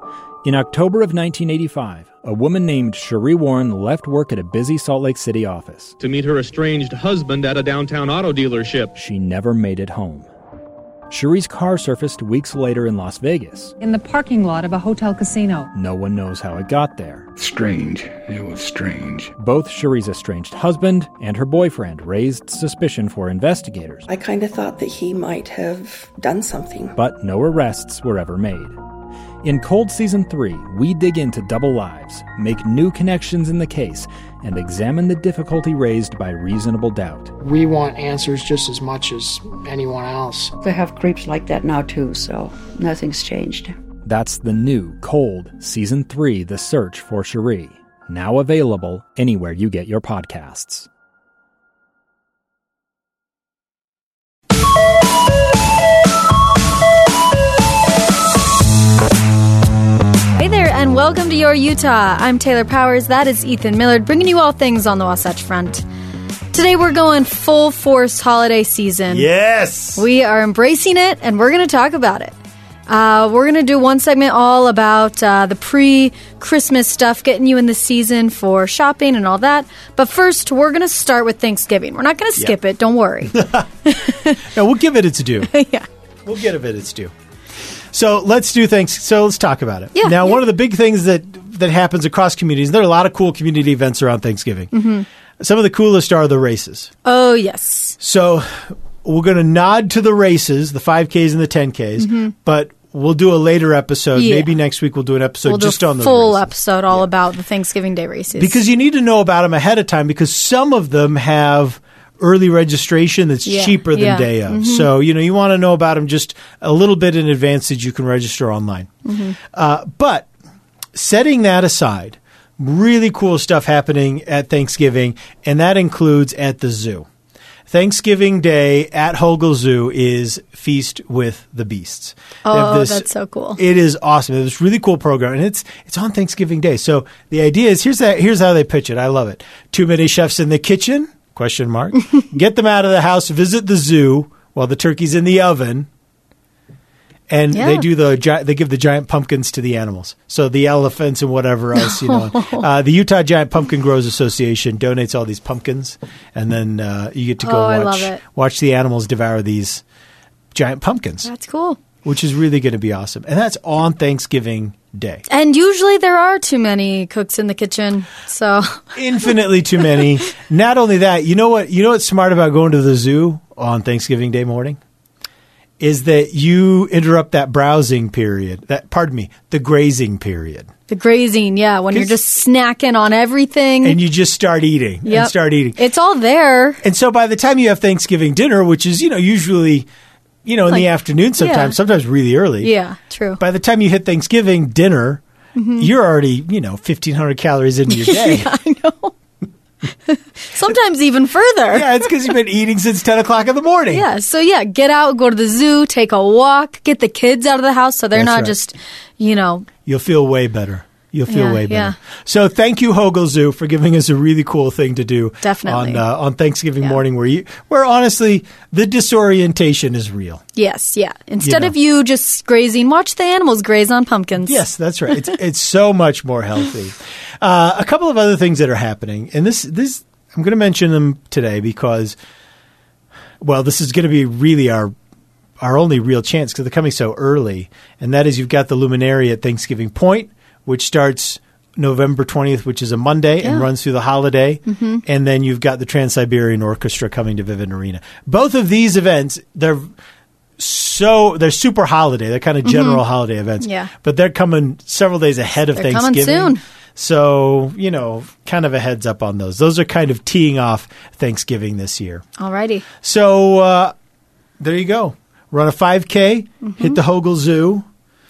In October of 1985, a woman named Cherie Warren left work at a busy Salt Lake City office. to meet her estranged husband at a downtown auto dealership. She never made it home. Cherie's car surfaced weeks later in Las Vegas. in the parking lot of a hotel casino. No one knows how it got there. Strange. It was strange. Both Cherie's estranged husband and her boyfriend raised suspicion for investigators, I kind of thought that he might have done something. but no arrests were ever made. In Cold Season 3, we dig into double lives, make new connections in the case, and examine the difficulty raised by reasonable doubt. We want answers just as much as anyone else. They have creeps like that now too, so nothing's changed. That's the new Cold Season 3 The Search for Cherie, now available anywhere you get your podcasts. Hey there, and welcome to Your Utah. I'm Taylor Powers. That is Ethan Millard, bringing you all things on the Wasatch Front. Today, we're going full force holiday season. Yes. We are embracing it, and we're going to talk about it. Uh, we're going to do one segment all about uh, the pre Christmas stuff, getting you in the season for shopping and all that. But first, we're going to start with Thanksgiving. We're not going to skip it, don't worry. no, we'll give it its due. yeah. We'll give it its due. So let's do things. So let's talk about it. Yeah, now, yeah. one of the big things that that happens across communities, there are a lot of cool community events around Thanksgiving. Some of the coolest are the races. Mm-hmm. Oh, yes. So we're going to nod to the races, the 5Ks and the 10Ks, but we'll do a later episode. Mm-hmm. Yeah. Maybe next week we'll do an episode we'll just do a on the full races. episode all about the Thanksgiving Day races. because you need to know about them ahead of time because some of Um, them have early registration that's Yeah, cheaper than yeah. Mm-hmm. day of. So, you know, you want to know about them just a little bit in advance that you can register online. Mm-hmm. Uh, but setting that aside, really cool stuff happening at Thanksgiving, and that includes at the zoo. Thanksgiving Day at Hogel Zoo is Feast with the Beasts. They have Oh, that's so cool. It is awesome. It's a really cool program, and it's it's on Thanksgiving Day. So the idea is here's that here's how they pitch it. I love it. Too many chefs in the kitchen? Question mark. Get them out of the house. Visit the zoo while the turkey's in the oven. And they Yeah. do the gi- they give the giant pumpkins to the animals, so the elephants and whatever else you know. Uh, the Utah Giant Pumpkin Growers Association donates all these pumpkins, and then uh, you get to go Oh, I love watch it. watch the animals devour these giant pumpkins that's cool. which is really going to be awesome. And that's on Thanksgiving Day. And usually there are too many cooks in the kitchen. So, Infinitely too many. Not only that, you know what? You know what's smart about going to the zoo on Thanksgiving Day morning is that you interrupt that browsing period. That pardon me, the grazing period. the grazing, yeah, when you're 'Cause- just snacking on everything. And you just start eating Yep. and start eating. It's all there. And so by the time you have Thanksgiving dinner, which is, you know, usually, you know, in the Like- afternoon sometimes, yeah. sometimes really early. Yeah, true. Mm-hmm. by the time you hit Thanksgiving dinner, you're already, you know, 1500 calories into your day. yeah. Sometimes even further. it's because you've been eating since 10 o'clock in the morning. Yeah, so yeah, get out, go to the zoo, take a walk, get the kids out of the house so they're That's not right. just, you know, You'll feel way better. You'll feel Yeah, way better. yeah. So thank you, Hogel Zoo, for giving us a really cool thing to do Definitely. on uh, on Thanksgiving Yeah. morning, where you where honestly the disorientation is real. yes, yeah. Instead know. of you just grazing, watch the animals graze on pumpkins. Yes, that's right. It's it's so much more healthy. Uh, a couple of other things that are happening, and this this I'm going to mention them today because, well, this is going to be really our our only real chance because they're coming so early, and that is you've got the luminary at Thanksgiving Point, which starts. November 20th, which is a Monday and Yeah. Mm-hmm. runs through the holiday. And then you've got the Trans Siberian Orchestra coming to Vivint Arena. Both of these events, they're so they're super holiday. They're kind of general holiday events. Mm-hmm. Yeah. But they're coming several days ahead of They're coming Thanksgiving. soon. So, you know, kind of a heads up on those. Those are kind of teeing off Thanksgiving this year. Alrighty. So uh, there you go. Run a 5K, hit the Hogel Zoo. Mm-hmm.